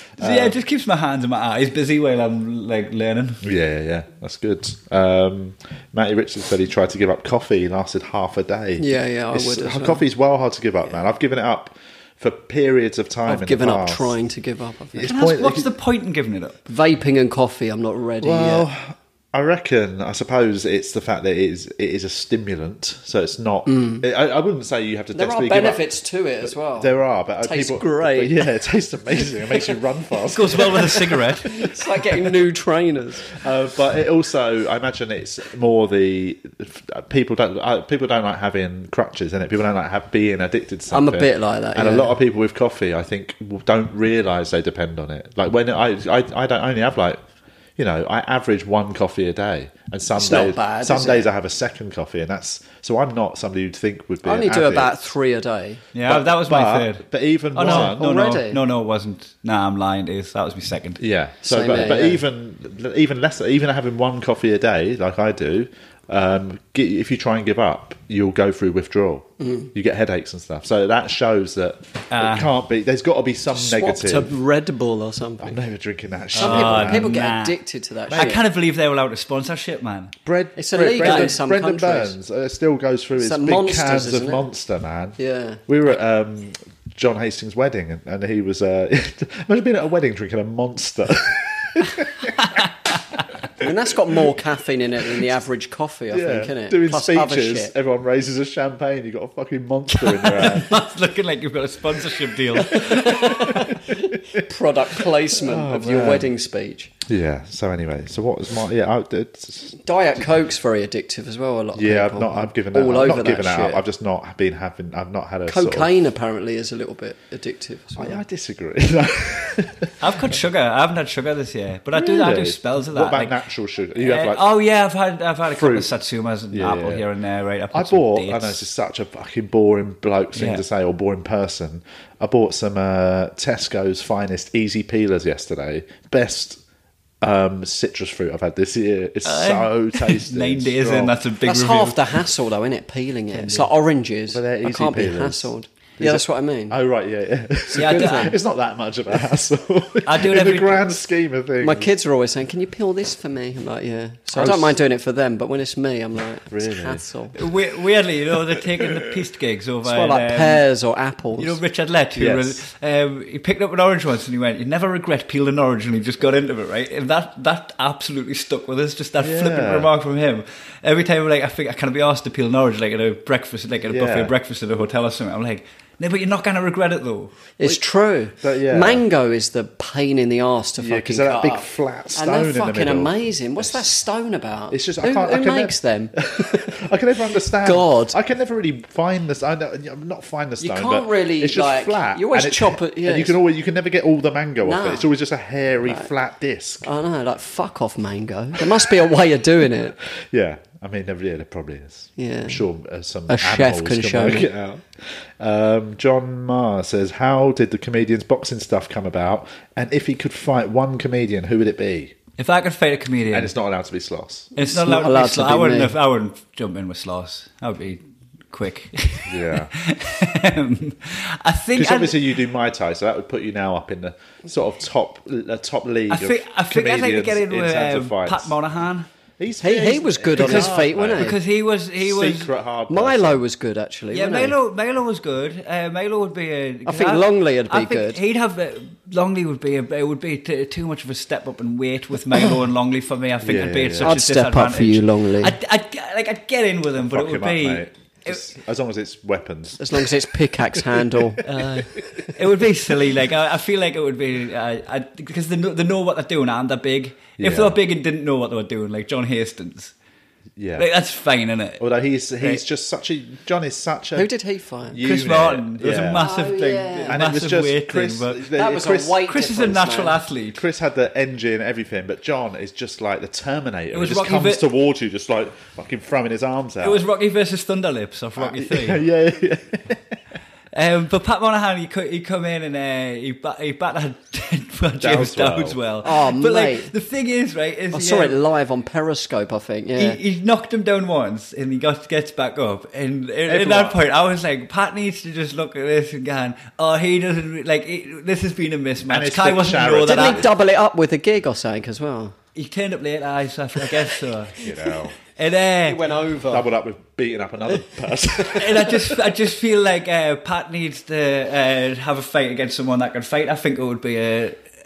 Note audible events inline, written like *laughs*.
So, yeah, it just keeps my hands and my eyes busy while I'm like learning. Yeah, yeah, yeah. That's good. Um, Matty Richardson said he tried to give up coffee. He lasted half a day. Yeah, yeah, I It's- would as well. Coffee's well hard to give up, man. I've given it up for periods of time. in I've the given up past. trying to give up. I think. It's Can I ask, point- what's the point in giving it up? Vaping and coffee, I'm not ready Well, yet. I reckon. I suppose it's the fact that it is it is a stimulant, so it's not. I, I wouldn't say you have to. Mm. There are desperately give up. benefits to it as well. There are, but uh, Tastes people, great. but *laughs* yeah, it tastes amazing. It makes you *laughs* run fast. Goes well with a cigarette. It's like getting *laughs* new trainers. Uh, but it also, I imagine it's more the people don't uh, people don't like having crutches in it. People don't like have, being addicted to I'm a something. bit like that, and a yeah. lot of people with coffee, I think, w- don't realise they depend on it. Like when I, I, I don't I only have like. You know, I average one coffee a day, and some not days, bad, some is days it? I have a second coffee, and that's so I'm not somebody you'd think would be. I only an do addict. about three a day. *laughs* Yeah, that was my but- third. But even Oh no, one, no, no, Already? no, no, it wasn't. Nah, I'm lying. It is that was my second. Yeah. So, Same but, here, but yeah. even even less, even having one coffee a day, like I do, um, gi- if you try and give up, you'll go through withdrawal. Mm. You get headaches and stuff. So that shows that Ah. it can't be. There's got to be some Swap to negative. Red Bull or I'm something. never drinking that shit. Some people, Oh, people nah. get addicted to that shit. I kind of believe they were out of sponsorship, man. *laughs* Bread, It's Bread- illegal Brendan, in some Brendan countries. Burns uh, still goes through his like big Monsters, cans of isn't it? Monster, man. Yeah. We were at um, John Hastings' wedding, and, and he was. Uh, *laughs* imagine being at a wedding drinking a Monster. I mean, that's got more caffeine in it than the average coffee, I think, innit? doing Plus other speeches. shit. Everyone raises a champagne. You got a fucking monster in your *laughs* hand. That's looking like you've got a sponsorship deal. Product placement of your Oh, man. wedding speech. Yeah. So anyway, so what was my yeah? I, it's, Diet Coke's very addictive as well. A lot. Of yeah, I've people. not. I've given that. all All over not that given that up. shit. I've just not been having. I've not had a sort of- Cocaine apparently is a little bit addictive. As well. I, I disagree. *laughs* I've cut sugar. I haven't had sugar this year, but I do. I do Really? spells of that. What about like- natural sugar? You have Uh, like. oh yeah, I've had I've had a couple Fruit. of satsumas and Yeah, apple yeah. here and there. Right, I bought. I know this is such a fucking boring bloke thing Yeah. to say or boring person. I bought some uh, Tesco's finest easy peelers yesterday. Best um, citrus fruit I've had this year. It's Uh, so tasty. *laughs* Nine and days in, strong. that's a big that's reveal. half the hassle, though, isn't it? Peeling it. It's like oranges. But they're I easy can't be peelers. hassled. Is yeah, it- that's what I mean. Oh right, yeah, *laughs* yeah. It's, a Yeah, I good do- thing. It's not that much of a hassle. *laughs* I do *laughs* it in every- the grand scheme of things. My kids are always saying, "Can you peel this for me?" I'm like, "Yeah." So I don't mind doing it for them, but when it's me, I'm like, it's Really? hassle." It's We- weirdly, you know, they're taking the pieced gigs over. more in, like um, pears or apples. You know Richard Lett, who Yes. um, he picked up an orange once and he went, "You never regret peeling an orange," and he just got into it, right? And that that absolutely stuck with us. Just that Yeah. flippant remark from him. Every time, like I think I can be asked to peel an orange, like at a breakfast, like at a Yeah. buffet breakfast at a hotel or something. I'm like, no, but you're not going to regret it though. it's true. But yeah. Mango is the pain in the arse to Yeah, 'cause fucking they're cut that big up. flat and stone in they're the fucking middle. amazing. What's that stone about? It's just who, I can't. who I can *laughs* makes never, them? I can never understand. God. I can never really find this. I know, not find the stone. can't but really, It's just like- flat. you always and chop it, yeah, and you can it's- always. You can never get all the mango off Nah. it. It's always just a hairy flat disc. I know, like fuck off, mango. There must be a way of doing *laughs* it. Yeah, I mean, there really probably is. Yeah. I'm sure uh, some A chef animals can show work me. it out. Um, John Marr says, "How did the comedian's boxing stuff come about? And if he could fight one comedian, who would it be?" If I could fight a comedian, And it's not allowed to be sloss. It's not allowed, to be, sl- be I wouldn't. me. Have, I wouldn't jump in with Sloss. That would be quick. *laughs* *laughs* Yeah. um, I think Because I- obviously you do Mai Tai, so that would put you now up in the sort of top the top league. I think of I think I'd like to comedians get in with terms um, of fights. Pat Monahan He's- He- he he's- was good on because- his feet, wasn't he? because he was he was secret hard. Milo was good actually. yeah wasn't he? Melo Melo was good. Uh, Melo would be a. I think Longley would I be think good. He'd have uh, Longley would be a, it would be t- too much of a step up in weight with Melo and Longley for me. I think Yeah, I'd be yeah, at yeah. such a I'd step up for you, disadvantage. Longley. I'd, I'd, get- like I'd get in with him, but Fuck it would him up, be. mate. Just- as long as it's weapons. As long as it's *laughs* pickaxe handle. Uh, It would be silly. Like I, I feel like it would be uh, I, I, because they know, they know what they're doing and they're big. If they Yeah. were big and didn't know what they were doing, like John Hastings, Yeah. Oh, like that's fine, isn't it? Although he's he's just such a John is such a Who did he find? unit. Chris Martin, there was Yeah. a massive Oh, thing, yeah. and it was massive just weight Chris. thing. But That was Chris, a weight Chris is a difference, natural man. athlete. Chris had the engine, everything, but John is just like the Terminator. It was he just Rocky comes Vi- towards you, just like fucking throwing his arms out. It was Rocky versus Thunderlips off Rocky *laughs* Three. Uh, yeah, yeah, yeah. Um, but Pat Monahan, he, co- he come in and uh, he bat, he battered *laughs* James Dowswell. Dowswell. Oh, but like mate. Oh, the thing is, right? Is I he, saw um, it live on Periscope, I think. Yeah. He, he knocked him down once, and he got gets back up. And at Everyone. that point, I was like, Pat needs to just look at this and go, "Oh, he doesn't re- like he, this has been a And mismatch." it's Kai the wasn't charity. know that. Didn't he I- double it up with a gig or something as well? he turned up late, I, so I guess so. You know, And uh, Went over. doubled up with beating up another person. *laughs* and I just I just feel like uh, Pat needs to uh, have a fight against someone that can fight. I think it would be a